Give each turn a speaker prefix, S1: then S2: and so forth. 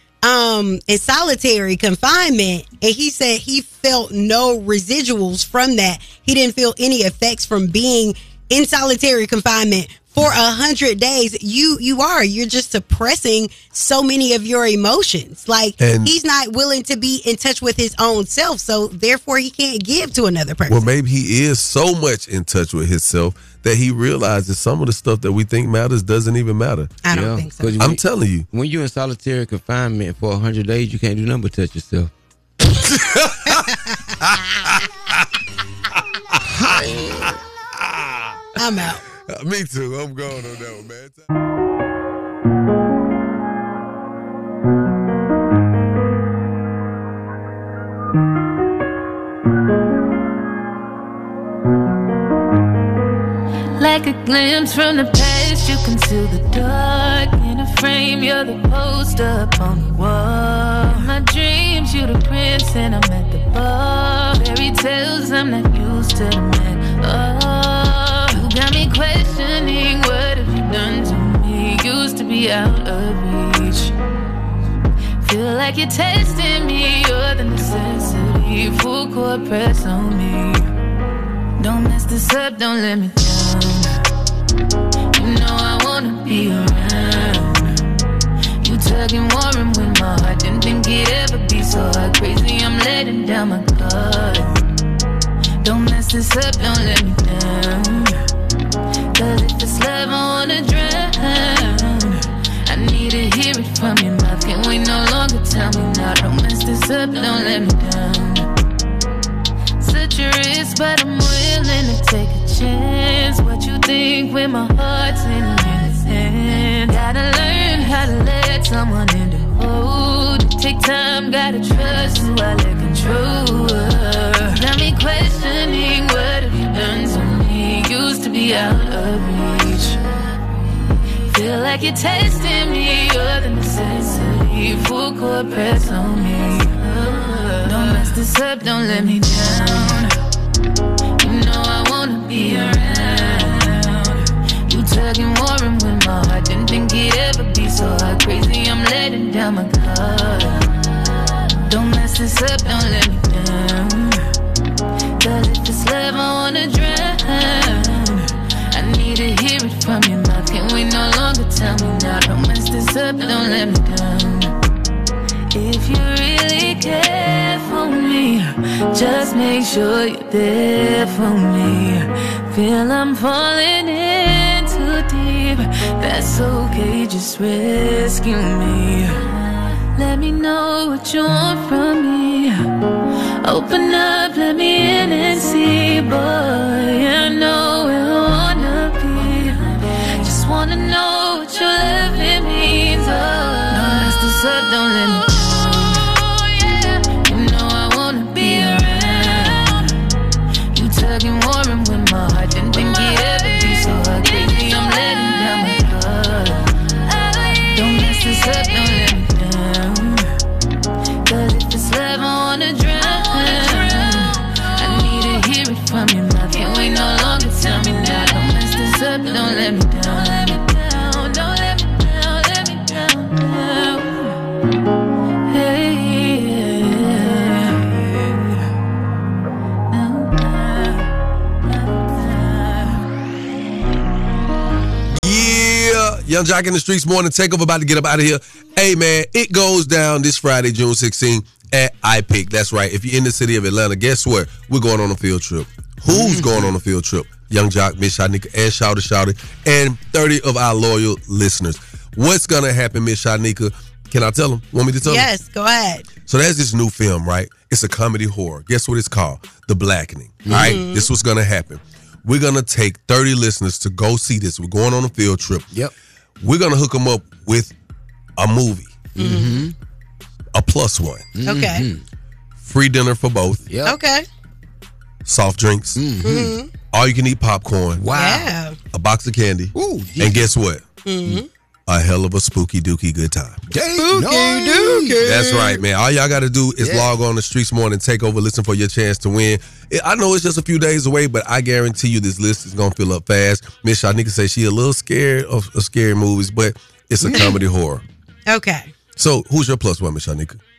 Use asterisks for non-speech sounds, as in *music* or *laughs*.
S1: Um, in solitary confinement, and he said he felt no residuals from that. He didn't feel any effects from being in solitary confinement for a hundred days. You you are you're just suppressing so many of your emotions. Like
S2: And-
S1: he's not willing to be in touch with his own self, so therefore he can't give to another person.
S2: Well, maybe he is so much in touch with himself that he realizes some of the stuff that we think matters doesn't even matter.
S1: I
S2: don't think so. I'm telling you.
S3: When you're in solitary confinement for 100 days, you can't do nothing but touch yourself.
S1: I'm
S2: *laughs*
S1: out.
S2: Me too. I'm going on that one, man.
S4: Like a glimpse from the past, you conceal the dark in a frame. You're the poster up on the wall. My dreams, you the prince, and I'm at the bar. Fairy tales, I'm not used to the man. Oh, you got me questioning what have you done to me? Used to be out of reach. Feel like you're testing me. You're the necessity. Full court press on me. Don't mess this up, don't let me down. You know I wanna be around. You tugging, warring with my heart. Didn't think it'd ever be so hard. Crazy, I'm letting down my guard. Don't mess this up, don't let me down. Cause if it's love, I wanna drown. I need to hear it from your mouth. Can't wait no longer. Tell me now. Don't mess this up, don't let me down. Such a risk, but I'm willing to take a chance. What you think when my heart's in your hand? Gotta learn how to let someone in the hold. It Take time, gotta trust who I let control. her. Got me questioning what have you done to me? Used to be out of reach. Feel like you're testing me, you're the necessity. Full court press on me. Don't mess this up, don't let me down. You know I wanna be around. You tugging, warring with my heart. Didn't think it'd ever be so hard. Crazy, I'm letting down my guard. Don't mess this up, don't let me down. Girl, if it's love, I wanna drown. I need to hear it from your mouth. Can we no longer tell me now? Don't mess this up, don't let me down. If you really care for me, just make sure you're there for me. Feel I'm falling in too deep. That's okay, just rescue me. Let me know what you want from me. Open up, let me in and see, boy. I know where I wanna be. Just wanna know what your loving means. Oh, don't mess this up, don't let me. down. Oh, You know I wanna be around. You tugging, warring with my heart. Didn't think it ever be so hard. Baby, I'm letting down my guard. Don't mess this up, don't let me down. Cause if it's love, I wanna drown. I need to hear it from your mouth. Can't wait no longer. Tell me now. Don't mess this up, don't let me down. Let me down, don't let me down, let me down. down. Hey,
S2: Yeah, Young Jock in the streets morning takeover. About to get up out of here. Hey man, it goes down this Friday, June 16th at IPIC. That's right. If you're in the city of Atlanta, guess what? We're going on a field trip. Who's going on a field trip? Young Jock, Miss Shanika, and Shouter Shouter, and 30 of our loyal listeners. What's gonna happen, Miss Shanika? Can I tell them? Want me to tell them?
S1: Yes, go ahead.
S2: So there's this new film, right? It's a comedy horror. Guess what it's called? The Blackening. All right.
S1: Mhm.
S2: This was gonna happen. We're gonna take 30 listeners to go see this. We're going on a field trip. Yep. We're gonna hook them up with a movie, mm-hmm. a plus one.
S1: Okay.
S2: Free dinner for both.
S1: Okay.
S2: Soft drinks. Mm-hmm.
S1: Mhm.
S2: All you can eat popcorn.
S1: Yeah.
S2: A box of candy. Ooh. And guess what?
S1: Mm-hmm.
S2: A hell of a spooky dookie good time.
S1: Spooky dookie.
S2: That's right, man. All y'all got to do is log on the streets morning, take over, listen for your chance to win. It- I know it's just a few days away, but I guarantee you this list is gonna fill up fast. Miss Shanika says she a little scared of, of scary movies, but it's a comedy horror.
S1: Okay.
S2: So who's your plus one, Miss Shanika?